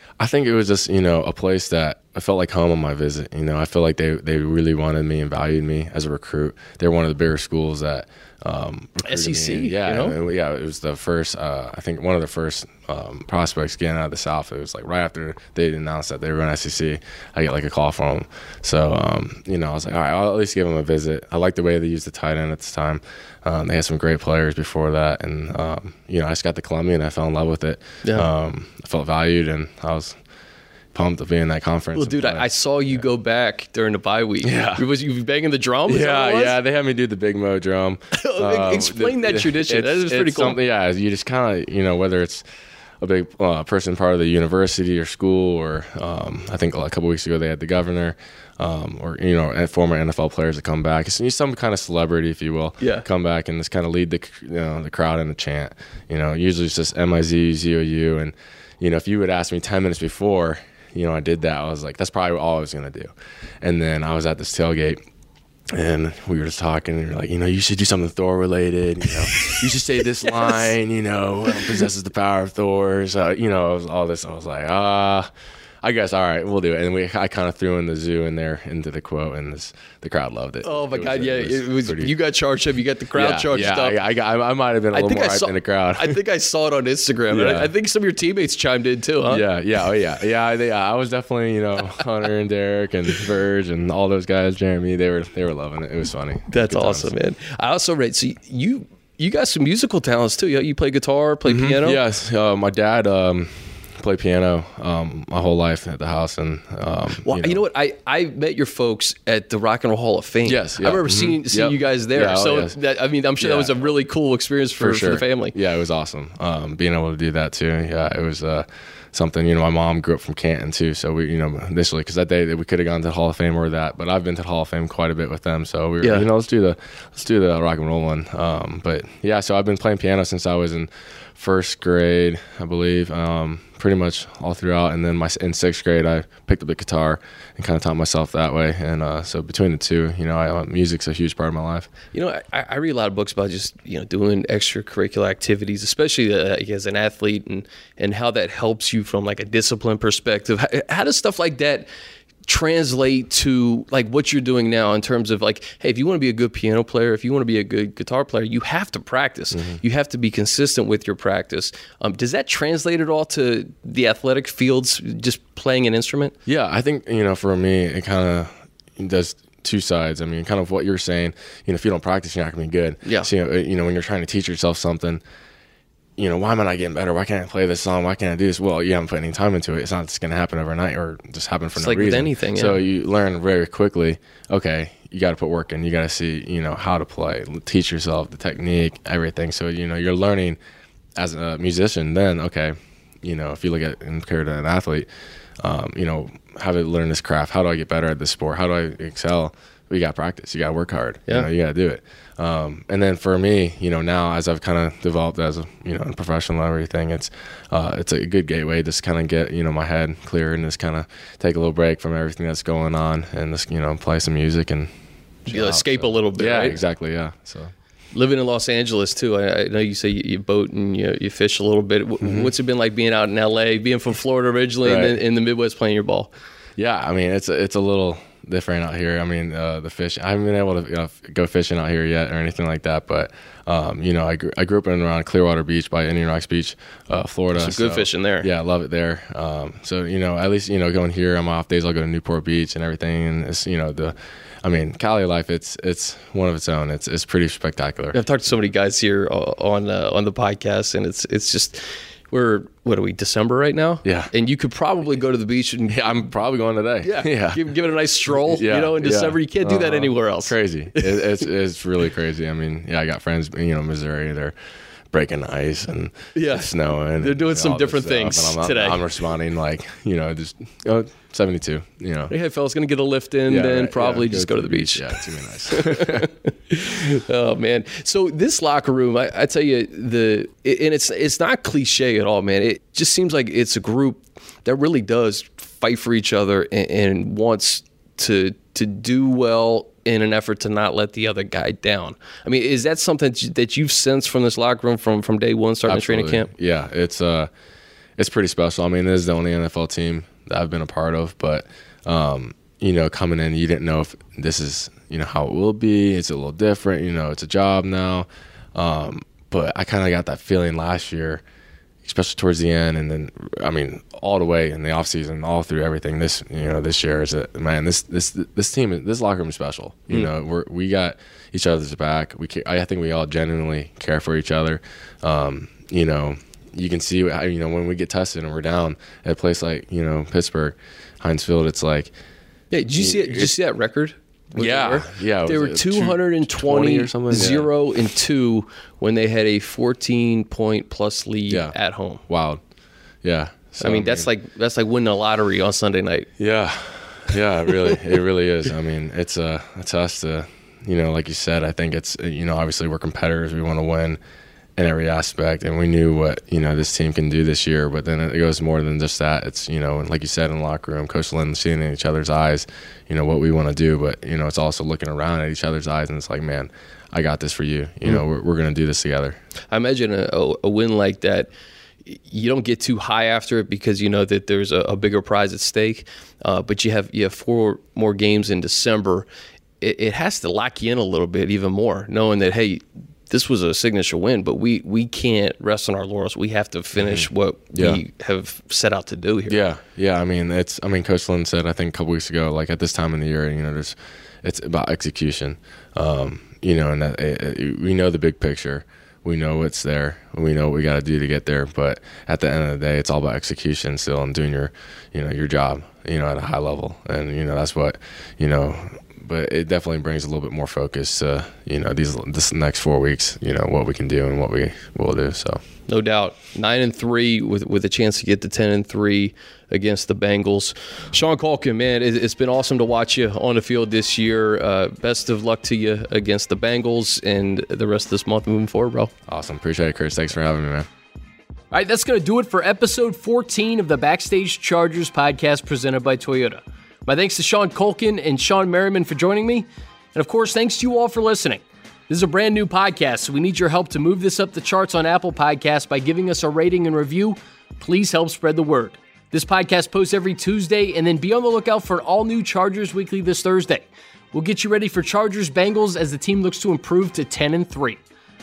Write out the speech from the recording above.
I think it was just you know a place that I felt like home on my visit. You know, I feel like they they really wanted me and valued me as a recruit. They're one of the bigger schools that um, SEC. Me. Yeah, you know? yeah. It was the first. Uh, I think one of the first um, prospects getting out of the South. It was like right after they announced that they were in SEC. I get like a call from them. So um, you know, I was like, all right, I'll at least give them a visit. I like the way they used the tight end at the time. Um, they had some great players before that, and um, you know, I just got to Columbia and I fell in love with it. Yeah. Um, I felt valued, and I was pumped to be in that conference. Well, dude, I, I, saw you yeah. go back during the bye week. Yeah, was you banging the drum? yeah, yeah. They had me do the Big Mo drum. um, Explain the, that tradition. That is pretty cool. Yeah, you just kind of you know whether it's a big uh, person part of the university or school, or um, I think a couple weeks ago they had the governor, um, or you know, former NFL players that come back. It's some kind of celebrity, if you will, yeah. come back and just kind of lead the you know the crowd in the chant. You know, usually it's just M I Z Z O U, and you know, if you would ask me ten minutes before, you know, I did that. I was like, that's probably all I was gonna do. And then I was at this tailgate and we were just talking and we are like, you know, you should do something Thor related. You know, you should say this yes. line. You know, possesses the power of Thor. So, you know, all this. I was like, ah. Uh, I guess all right, we'll do it. And we I kind of threw in the zoo in there into the quote, and this, the crowd loved it. Oh my it god, was, yeah, it was, it was pretty, you got charged up, you got the crowd yeah, charged yeah, up. Yeah, I, got, I, might have been a little more saw, in the crowd. I think I saw it on Instagram. yeah. I, I, think some of your teammates chimed in too, huh? Yeah, yeah, oh yeah, yeah. They, I was definitely you know Hunter and Derek and Verge and all those guys, Jeremy. They were they were loving it. It was funny. That's awesome, times. man. I also read. So you you got some musical talents too. You play guitar, play mm-hmm. piano. Yes, uh, my dad. Um, play piano um, my whole life at the house, and um, well, you know. you know. what? I, I met your folks at the Rock and Roll Hall of Fame. Yes, yeah. I remember mm-hmm. seeing seeing yep. you guys there. Yeah, oh, so yes. that, I mean, I'm sure yeah. that was a really cool experience for, for, sure. for the family. Yeah, it was awesome um, being able to do that too. Yeah, it was. Uh, something. You know, my mom grew up from Canton too, so we, you know, initially because that day we could have gone to the Hall of Fame or that, but I've been to the Hall of Fame quite a bit with them, so we were, yeah. you know, let's do the let's do the rock and roll one. Um, but yeah, so I've been playing piano since I was in first grade, I believe, um, pretty much all throughout. And then my in sixth grade, I picked up the guitar and kind of taught myself that way. And uh, so between the two, you know, I, uh, music's a huge part of my life. You know, I, I, read a lot of books about just you know doing extracurricular activities, especially uh, as an athlete, and and how that helps you from like a discipline perspective. How, how does stuff like that translate to like what you're doing now in terms of like hey if you want to be a good piano player if you want to be a good guitar player you have to practice. Mm-hmm. you have to be consistent with your practice. Um, does that translate at all to the athletic fields just playing an instrument? Yeah i think you know for me it kind of does two sides. I mean kind of what you're saying you know if you don't practice you're not going to be good. Yeah. So, you know, you know when you're trying to teach yourself something you know, why am I not getting better? Why can't I play this song? Why can't I do this? Well, you haven't put any time into it. It's not just going to happen overnight or just happen for it's no like reason. With anything, yeah. So you learn very quickly. Okay, you got to put work in. You got to see, you know, how to play, teach yourself the technique, everything. So you know, you're learning as a musician. Then okay, you know, if you look at compared to an athlete, um, you know, how to learn this craft. How do I get better at this sport? How do I excel? We got practice. You got to work hard. Yeah. You, know, you got to do it. Um, and then for me, you know, now as I've kind of developed as a you know professional and everything, it's uh, it's a good gateway to just kind of get you know my head clear and just kind of take a little break from everything that's going on and just you know play some music and you escape so, a little bit. Yeah, right? exactly. Yeah. So living in Los Angeles too. I, I know you say you, you, boat and you, you fish a little bit. Mm-hmm. What's it been like being out in LA, being from Florida originally, right. and in the Midwest playing your ball? Yeah, I mean it's a, it's a little different out here. I mean, uh, the fish. I haven't been able to you know, go fishing out here yet or anything like that. But um, you know, I grew, I grew up in around Clearwater Beach by Indian Rocks Beach, uh, Florida. Some good so, fishing there. Yeah, I love it there. Um, so you know, at least you know, going here on my off days, I'll go to Newport Beach and everything. And it's you know the. I mean, Cali life. It's it's one of its own. It's it's pretty spectacular. I've talked to so many guys here on uh, on the podcast, and it's it's just we're what are we December right now? Yeah, and you could probably go to the beach and yeah, I'm probably going today. Yeah, yeah, give, give it a nice stroll. yeah, you know, in December yeah. you can't do that uh-huh. anywhere else. Crazy, it, it's it's really crazy. I mean, yeah, I got friends, you know, Missouri. They're breaking ice and yeah. snowing. They're doing some different things I'm, today. I'm responding like you know just oh, 72. You know, hey fellas, gonna get a lift in, yeah, then right, probably yeah, just go, go to, the beach. beach. Yeah, too nice. oh man, so this locker room, I, I tell you the and it's it's not cliche at all, man. It just seems like it's a group that really does fight for each other and, and wants to to do well in an effort to not let the other guy down. I mean, is that something that you've sensed from this locker room from from day one, starting Absolutely. training camp? Yeah, it's uh, it's pretty special. I mean, this is the only NFL team that I've been a part of, but um, you know, coming in, you didn't know if this is you know how it will be. It's a little different. You know, it's a job now. Um, but I kind of got that feeling last year especially towards the end, and then I mean all the way in the off season, all through everything. This you know this year is a man. This this this team this locker room is special. You mm. know we we got each other's back. We I think we all genuinely care for each other. Um, you know you can see you know when we get tested and we're down at a place like you know Pittsburgh, Heinz Field. It's like yeah. Did you see it? Did you see that record? Yeah, they yeah. They were 220 or something, zero yeah. and two when they had a 14 point plus lead yeah. at home. Wow, Yeah. So, I mean, that's like that's like winning a lottery on Sunday night. Yeah, yeah. It really, it really is. I mean, it's uh, it's us to, you know, like you said. I think it's you know, obviously we're competitors. We want to win in every aspect, and we knew what you know this team can do this year. But then it goes more than just that. It's you know, like you said in the locker room, Coach Lynn seeing in each other's eyes, you know what we want to do. But you know, it's also looking around at each other's eyes, and it's like, man, I got this for you. You mm know, we're, we're going to do this together. I imagine a, a, win like that. You don't get too high after it because you know that there's a, a bigger prize at stake. Uh, but you have you have four more games in December. It, it has to lock you in a little bit, even more, knowing that hey, this was a signature win, but we we can't rest on our laurels. We have to finish mm-hmm. what yeah. we have set out to do here. Yeah, yeah. I mean, it's. I mean, Coach Lynn said I think a couple weeks ago, like at this time in the year, you know, there's, it's about execution. Um, you know, and that, it, it, we know the big picture. We know what's there. We know what we got to do to get there. But at the end of the day, it's all about execution still and doing your, you know, your job. You know, at a high level, and you know that's what, you know, but it definitely brings a little bit more focus to you know these this next four weeks. You know what we can do and what we will do. So no doubt, nine and three with with a chance to get to ten and three against the Bengals. Sean Culkin, man, it, has been awesome to watch you on the field this year. Uh, best of luck to you against the Bengals and the rest of this month moving forward, bro. Awesome, appreciate it, Chris. Thanks for having me, man. All right, that's going to do it for episode 14 of the Backstage Chargers podcast presented by Toyota. My thanks to Sean Culkin and Shawne Merriman for joining me. And of course, thanks to you all for listening. This is a brand new podcast, so we need your help to move this up the charts on Apple Podcasts by giving us a rating and review. Please help spread the word. This podcast posts every Tuesday, and then be on the lookout for all new Chargers Weekly this Thursday. We'll get you ready for Chargers Bengals as the team looks to improve to 10 and 3.